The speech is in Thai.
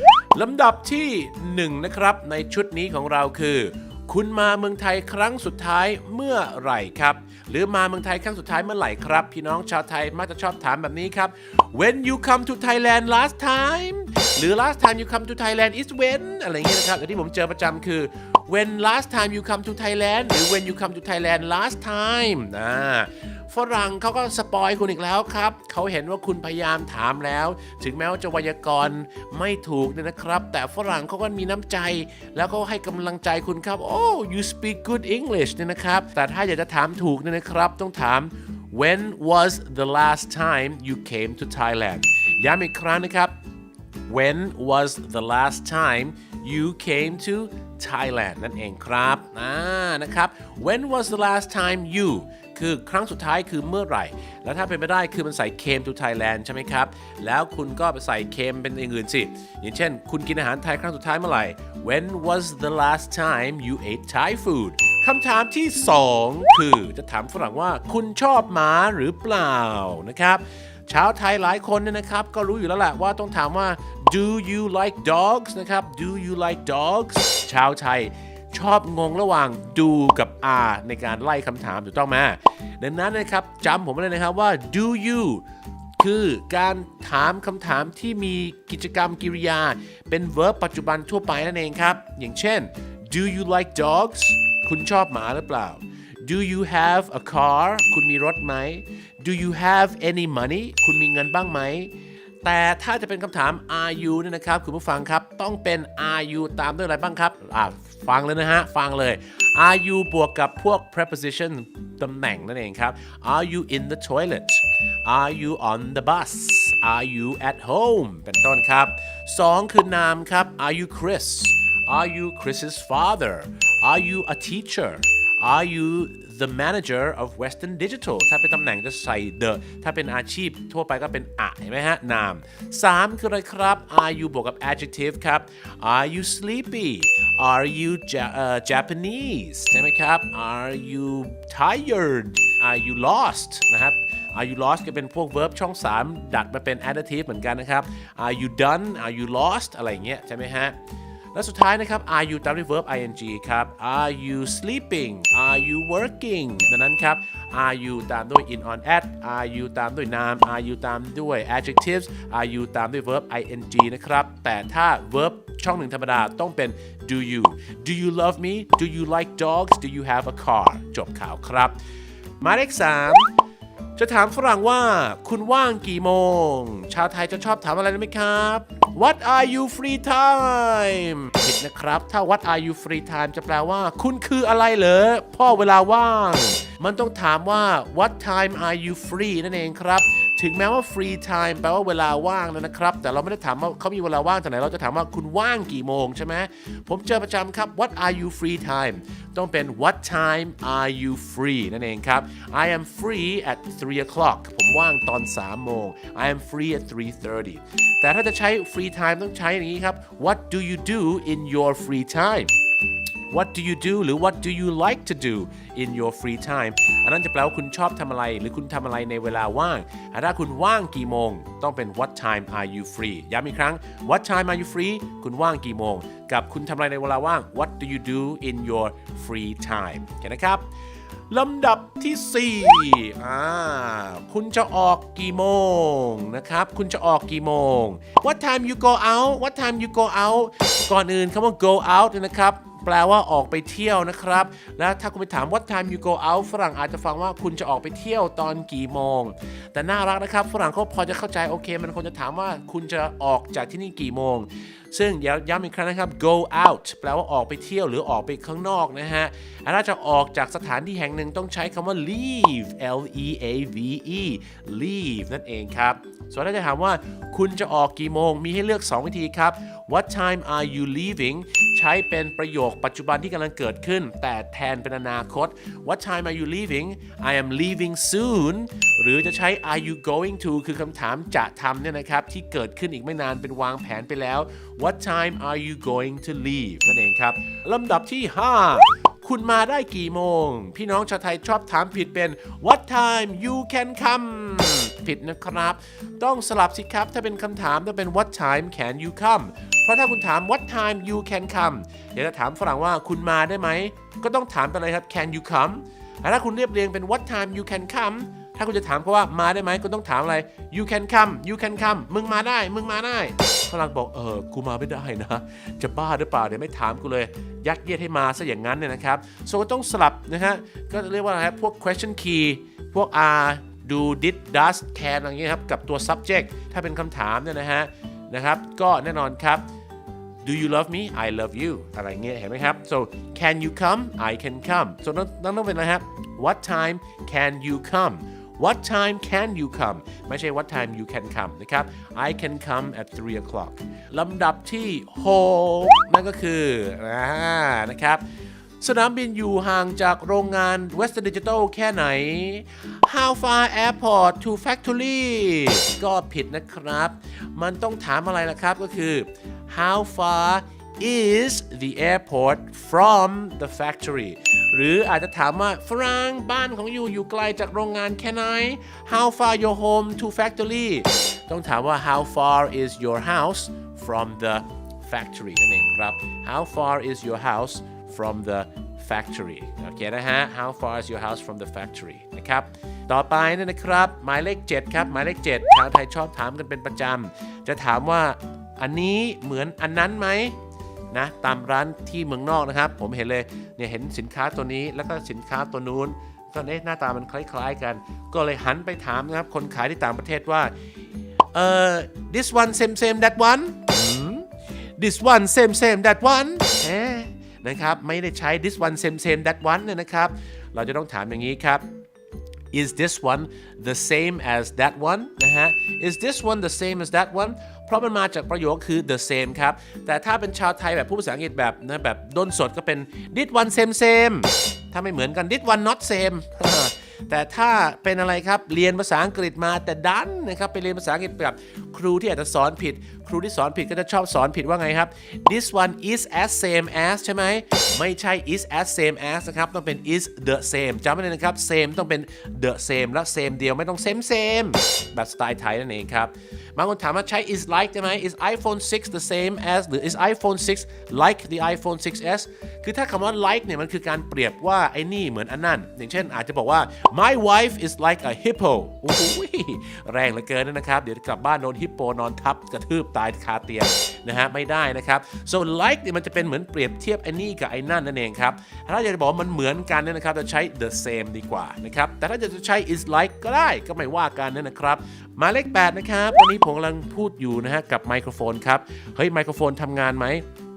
ลำดับที่ 1 นะครับ ในชุดนี้ของเราคือ คุณมาเมืองไทยครั้งสุดท้ายเมื่อไหร่ครับ หรือมาเมืองไทยครั้งสุดท้ายเมื่อไหร่ครับ พี่น้องชาวไทยมักจะชอบถามแบบนี้ครับ when you come to Thailand last time หรือ last time you come to Thailand is when อะไรเงี้ยนะครับแต่ที่ผมเจอประจำคือ when last time you come to Thailand หรือ when you come to Thailand last time อ่า ฝรั่งเขาก็สปอยคุณอีกแล้วครับ เขาเห็นว่าคุณพยายามถามแล้ว ถึงแม้ว่าจะไวยากรณ์ไม่ถูกเนี่ยนะครับ แต่ฝรั่งเขาก็มีน้ำใจ แล้วก็ให้กำลังใจคุณครับ oh you speak good English เนี่ยนะครับ แต่ถ้าอยากจะถามถูกเนี่ยนะครับ ต้องถาม when was the last time you came to Thailand ย้ำอีกครั้งนะครับ When was the last time you came to Thailand นั่นเองครับอ่านะครับ When was the last time you คือครั้งสุดท้ายคือเมื่อไหร่ แล้วถ้าเป็นไปได้คือมันใส่ came to Thailand ใช่ไหมครับ แล้วคุณก็ไปใส่ came เป็นอย่างอื่นสิ อย่างเช่น คุณกินอาหารไทยครั้งสุดท้ายเมื่อไหร่ When was the last time you ate Thai food คำถามที่ 2 คือจะถามฝรั่งว่าคุณชอบหมาหรือเปล่านะครับชาวไทยหลายคนเนี่ยนะครับ ก็รู้อยู่แล้วแหละว่าต้องถามว่า do you like dogs นะครับ do you like dogs ชาวไทย ชอบงงระหว่าง do กับ are ในการไล่คำถามถูกต้องไหมดังนั้นนะครับจำผมไว้เลยนะครับว่า do you คือการถามคำถามที่มีกิจกรรมกิริยา เป็น verb ปัจจุบันทั่วไปนั่นเองครับ อย่างเช่น do you like dogs คุณชอบหมาหรือเปล่า Do you have a car คุณมีรถไหม Do you have any money คุณมีเงินบ้างไหม แต่ถ้าจะเป็นคำถาม are you เนี่ยนะครับ คุณผู้ฟังครับ ต้องเป็น are you ตามด้วยอะไรบ้างครับ ฟังเลยนะฮะ ฟังเลย are you บวกกับพวก preposition ตำแหน่งนั่นเองครับ are you in the toilet are you on the bus are you at home เป็นต้นครับ 2 คือนามครับ are you Chris are you Chris's father are you a teacher Are you the manager of Western Digital ถ้าเป็นตำแหน่งจะใส่ the ถ้าเป็นอาชีพทั่วไปก็เป็นอะเห็นไหมฮะ นาม 3 คืออะไรครับ Are you บวกกับ adjective ครับ Are you sleepy Are you Japanese ใช่ไหมครับ Are you tired Are you lost นะครับ Are you lost ก็เป็นพวก verb ช่อง 3 ดัดมาเป็น adjective เหมือนกันนะครับ Are you done Are you lost อะไรอย่างเงี้ยใช่ไหมฮะ และสุดท้ายนะครับ are you ตามด้วย verb ing ครับ are you sleeping are you working ดังนั้นครับ are you ตามด้วย in on at are you ตามด้วยนาม are you ตามด้วย adjectives are you ตามด้วย verb ing นะครับ แต่ถ้า verb ช่องหนึ่งธรรมดาต้องเป็น do you do you love me do you like dogs do you have a car จบข่าวครับหมายเลขสามจะถามฝรั่งว่าคุณว่างกี่โมง ชาวไทยจะชอบถามอะไรไหมครับ What are you free time ผิดนะครับ ถ้า What are you free time จะแปลว่า คุณคืออะไรเหรอ พ่อเวลาว่าง มันต้องถามว่า What time are you free นั่นเองครับ ถึงแม้ว่า free time แปลว่าเวลาว่างนะครับ แต่เราไม่ได้ถามว่าเขามีเวลาว่างจากไหน เราจะถามว่าคุณว่างกี่โมงใช่ไหม ผมเจอประจำครับ What are you free time ต้องเป็น What time are you free นั่นเองครับ I am free at 3 o'clock ผมว่างตอน 3 โมง I am free at 3:30 แต่ถ้าจะใช้ free time ต้องใช้อย่างนี้ครับ What do you do in your free time What do you do หรือ What do you like to do in your free time อันนั้นจะแปลว่าคุณชอบทำอะไร หรือคุณทำอะไรในเวลาว่างถ้าคุณว่างกี่โมง ต้องเป็น What time are you free ย้ำอีกครั้ง What time are you free คุณว่างกี่โมง กับคุณทำอะไรในเวลาว่าง What do you do in your free time โอเคนะครับลำดับที่ 4อ่าคุณจะออกกี่โมงนะครับ คุณจะออกกี่โมง What time you go out What time you go out ก่อนอื่นคำว่า go out นะครับ แปลว่าออกไปเที่ยวนะครับ แล้วถ้าคุณไปถาม what time you go out ฝรั่งอาจจะฟังว่าคุณจะออกไปเที่ยวตอนกี่โมง แต่น่ารักนะครับ ฝรั่งเขาพอจะเข้าใจโอเค มันคงจะถามว่าคุณจะออกจากที่นี่กี่โมงซึ่งย้ำอีกครั้งนะครับ go out แปลว่าออกไปเที่ยวหรือออกไปข้างนอกนะฮะถ้าจะออกจากสถานที่แห่งหนึ่งต้องใช้คำว่า leave L E A V E leave นั่นเองครับ ส่วนถ้าจะถามว่าคุณจะออกกี่โมง มีให้เลือก 2 วิธีครับ What time are you leaving ใช้เป็นประโยคปัจจุบันที่กำลังเกิดขึ้น แต่แทนเป็นอนาคต What time are you leaving I am leaving soon หรือจะใช้ Are you going to คือคำถามจะทำเนี่ยนะครับ ที่เกิดขึ้นอีกไม่นานเป็นวางแผนไปแล้ว What time are you going to leave นั่นเองครับลำดับที่ 5 คุณมาได้กี่โมง พี่น้องชาวไทยชอบถามผิดเป็น What time you can come ผิดนะครับ ต้องสลับสิครับ ถ้าเป็นคำถามต้องเป็น What time can you come เพราะถ้าคุณถาม What time you can come เดี๋ยวจะถามฝรั่งว่าคุณมาได้ไหม ก็ต้องถามไปเลยครับ Can you come ถ้าคุณเรียบเรียงเป็น What time you can come ถ้าคุณจะถามเขาว่ามาได้ไหมคุณต้องถามอะไร you can come you can come มึงมาได้ มึงมาได้ฝรั่งบอกเออกูมาไม่ได้นะ จะบ้าหรือเปล่าเดี๋ยวไม่ถามกูเลย ยัดเยียดให้มาซะอย่างนั้นเนี่ยนะครับ so ก็ต้องสลับนะฮะก็เรียกว่าอะไรครับพวก question key พวก are do did does can อะไรเงี้ยครับกับตัว subject ถ้าเป็นคำถามเนี่ยนะฮะนะครับก็แน่นอนครับ Do you love me I love you อะไรเงี้ยเห็นไหมครับ so can you come I can come so ต้องต้องต้องเป็นอะไรครับ What time can you come What time can you come ไม่ใช่ What time you can come นะครับ I can come at 3 o'clock ลำดับที่6นั่นก็คือนะครับสนามบินอยู่ห่างจากโรงงาน Western Digital แค่ไหน How far airport to factory ก็ผิดนะครับ มันต้องถามอะไรล่ะครับก็คือ How far is the airport from the factory หรืออาจจะถามว่าฝรั่งบ้านของอยู่อยู่ไกลจากโรงงานแค่ไหน How far your home to factory ต้องถามว่า How far is your house from the factory นั่นเองครับ How far is your house from the factory โอเคนะฮะ How far is your house from the factory นะครับ ต่อไปเนยนะครับ หมายเลข 7 ครับ หมายเลข 7 ชาวไทยชอบถามกันเป็นประจำ จะถามว่าอันนี้เหมือนอันนั้นไหม นะตามร้านที่เมืองนอกนะครับ ผมเห็นเลยเนี่ยเห็นสินค้าตัวนี้แล้วก็สินค้าตัวนู้นก็เอ๊ะหน้าตามันคล้าย ๆ กัน ก็เลยหันไปถามนะครับคนขายที่ต่างประเทศว่าเอ่อ this one same same that one this one same same that one เอ๊นะครับไม่ได้ใช้ this one same same that one เนี่ยนะครับ เราจะต้องถามอย่างนี้ครับ is this one the same as that one นะฮะ is this one the same as that one เพราะมันมาจากประโยคคือ the same ครับ แต่ถ้าเป็นชาวไทยแบบผู้ภาษาอังกฤษแบบนะแบบด้นสดก็เป็น did one same same ถ้าไม่เหมือนกัน did one not same แต่ถ้าเป็นอะไรครับเรียนภาษาอังกฤษมาแต่ดันนะครับไปเรียนภาษาอังกฤษแบบครูที่อาจจะสอนผิด ครูที่สอนผิดก็จะชอบสอนผิดว่าไงครับ this one is as same as ใช่ไหมไม่ใช่ is as same as นะครับต้องเป็น is the same จำไว้เลยนะครับ same ต้องเป็น the same และ same เดียวไม่ต้อง same same แบบสไตล์ไทยนั่นเองครับ บางคนถามว่าใช้ is like ใช่ไหม is iPhone 6 the same as หรือ is iPhone 6 like the iPhone 6s คือถ้าคำว่า like เนี่ยมันคือการเปรียบว่าไอ้นี่เหมือนอันนั้นอย่างเช่นอาจจะบอกว่า my wife is like a hippo โอ้โหแรงเหลือเกินนะครับ เดี๋ยวกลับบ้านโดนฮิปโปนอนทับกระทืบตายคาเตียงนะฮะไม่ได้นะครับ so like เนี่ยมันจะเป็นเหมือนเปรียบเทียบไอ้นี่กับไอ้นั่นนั่นเองครับ ถ้าอยากจะบอกว่ามันเหมือนกันเนี่ยนะครับจะใช้ the same ดีกว่านะครับ แต่ถ้าจะใช้ is like ก็ได้ก็ไม่ว่ากันเนี่ยนะครับ มาเลข8นะครับวันนี้ผมกำลังพูดอยู่นะฮะกับไมโครโฟนครับเฮ้ยไมโครโฟนทำงานไหม